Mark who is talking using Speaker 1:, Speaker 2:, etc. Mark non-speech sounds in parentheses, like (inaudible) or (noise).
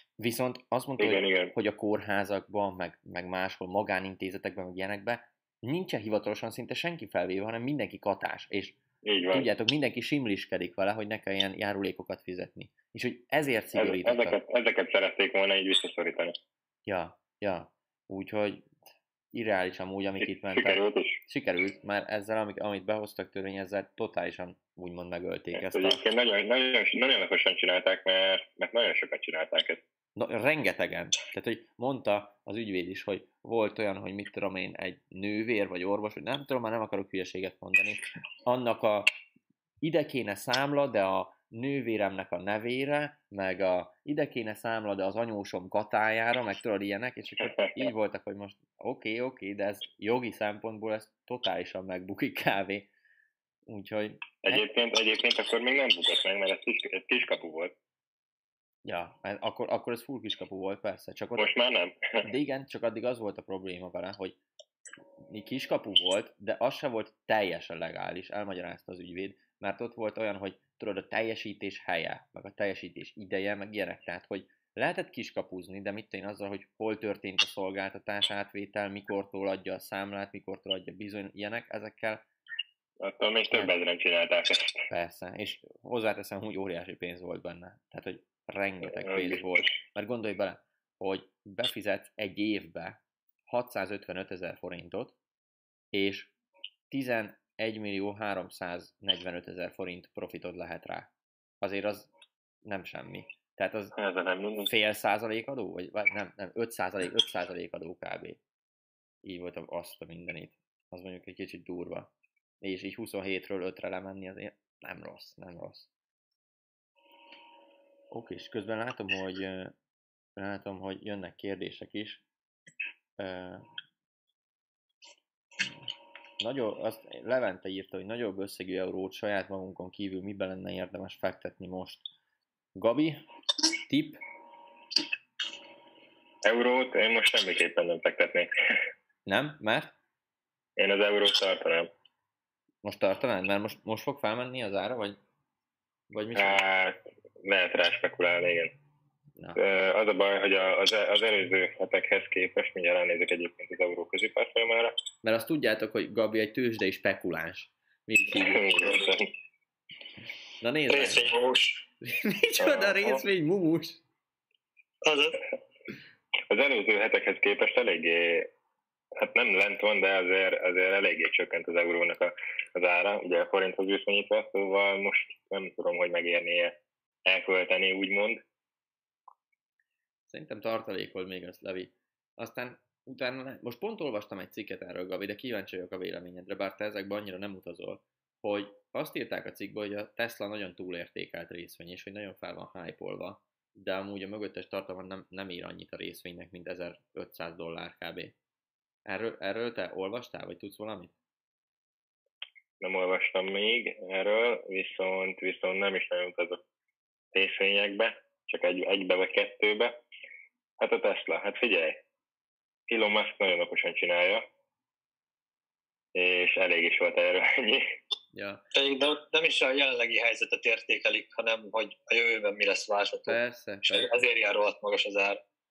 Speaker 1: Viszont azt mondta, igen, hogy, igen. hogy a kórházakban, meg, meg máshol, magánintézetekben, meg ilyenekben nincsen hivatalosan szinte senki felvéve, hanem mindenki katás, és így van. Tudjátok, mindenki simliskedik vele, hogy ne kelljen járulékokat fizetni. És hogy ezért szigorítottak.
Speaker 2: Ezeket, ezeket szerették volna így visszaszorítani.
Speaker 1: Ja, ja. Úgyhogy irreális amúgy, amik itt
Speaker 2: mentek. Sikerült is.
Speaker 1: Sikerült, mert ezzel, amit, amit behoztak törvény, ezzel totálisan úgymond megölték ezt,
Speaker 2: ezt a... nagyon, nagyon, nagyon okosan csinálták, mert, mert nagyon sokat csinálták ezt.
Speaker 1: Na, rengetegen. Tehát, hogy mondta az ügyvéd is, hogy volt olyan, hogy mit tudom én, egy nővér vagy orvos, vagy nem tudom, már nem akarok hülyeséget mondani, annak a ide kéne számla, de a nővéremnek a nevére, meg a ide kéne számla, de az anyósom katájára, meg tudod ilyenek, és akkor így voltak, hogy most oké, okay, oké, okay, de ez jogi szempontból ez totálisan megbukik kávé. Úgyhogy...
Speaker 2: Egyébként, egyébként akkor még nem bukott meg, mert ez, kis, kiskapu volt.
Speaker 1: Ja, akkor, akkor ez full kiskapu volt, persze. Csak ott,
Speaker 2: Most már nem.
Speaker 1: de igen, csak addig az volt a probléma vele, hogy kiskapu volt, de az se volt teljesen legális, elmagyarázta az ügyvéd, mert ott volt olyan, hogy tudod, a teljesítés helye, meg a teljesítés ideje, meg ilyenek, tehát, hogy lehetett kiskapuzni, de mit én azzal, hogy hol történt a szolgáltatás átvétel, mikortól adja a számlát, mikortól adja bizony ilyenek, ezekkel
Speaker 2: Attól még több ezeren csinálták ezt.
Speaker 1: Persze, és hozzáteszem, hogy óriási pénz volt benne. Tehát, hogy rengeteg pénz volt. Mert gondolj bele, hogy befizetsz egy évbe 655 ezer forintot, és 11 millió 345 ezer forint profitod lehet rá. Azért az nem semmi. Tehát az
Speaker 2: Ez nem
Speaker 1: fél százalék adó? Vagy, nem, nem, 5 százalék, 5 százalék adó kb. Így voltam azt a mindenit. Az mondjuk egy kicsit durva. És így 27-ről 5-re lemenni azért nem rossz, nem rossz. Oké, és közben látom, hogy látom, hogy jönnek kérdések is. Nagyobb, azt Levente írta, hogy nagyobb összegű eurót saját magunkon kívül miben lenne érdemes fektetni most. Gabi, tip?
Speaker 2: Eurót én most semmiképpen nem fektetnék.
Speaker 1: Nem? Mert?
Speaker 2: Én az eurót tartanám.
Speaker 1: Most tartanád? Mert most, most fog felmenni az ára, vagy, vagy mi?
Speaker 2: Hát, lehet rá spekulálni, igen. Na. Az a baj, hogy az, az előző hetekhez képest, mindjárt elnézek egyébként az euró középárfolyamára.
Speaker 1: Mert azt tudjátok, hogy Gabi egy tőzsdei spekuláns. (laughs) Na nézd
Speaker 2: Részvénymumus. (laughs)
Speaker 1: Micsoda részvénymumus?
Speaker 2: Az, az előző hetekhez képest eléggé hát nem lent van, de azért, azért eléggé csökkent az eurónak a, az ára, ugye a forinthoz viszonyítva, szóval most nem tudom, hogy megérnie elkölteni, úgymond.
Speaker 1: Szerintem tartalékol még azt, Levi. Aztán utána, most pont olvastam egy cikket erről, Gabi, de kíváncsi vagyok a véleményedre, bár te ezekben annyira nem utazol, hogy azt írták a cikkben, hogy a Tesla nagyon túlértékelt részvény, és hogy nagyon fel van hype de amúgy a mögöttes tartalma nem, nem ír annyit a részvénynek, mint 1500 dollár kb. Erről, erről te olvastál, vagy tudsz valamit?
Speaker 2: Nem olvastam még erről, viszont, viszont nem is nagyon utazok részvényekbe, csak egy, egybe vagy kettőbe. Hát a Tesla, hát figyelj, Elon Musk nagyon okosan csinálja, és elég is volt erről (laughs) ennyi.
Speaker 1: Ja.
Speaker 3: De nem is a jelenlegi helyzetet értékelik, hanem hogy a jövőben mi lesz vásárló.
Speaker 1: Persze,
Speaker 3: És
Speaker 1: persze.
Speaker 3: ezért jár rohadt magas az ár.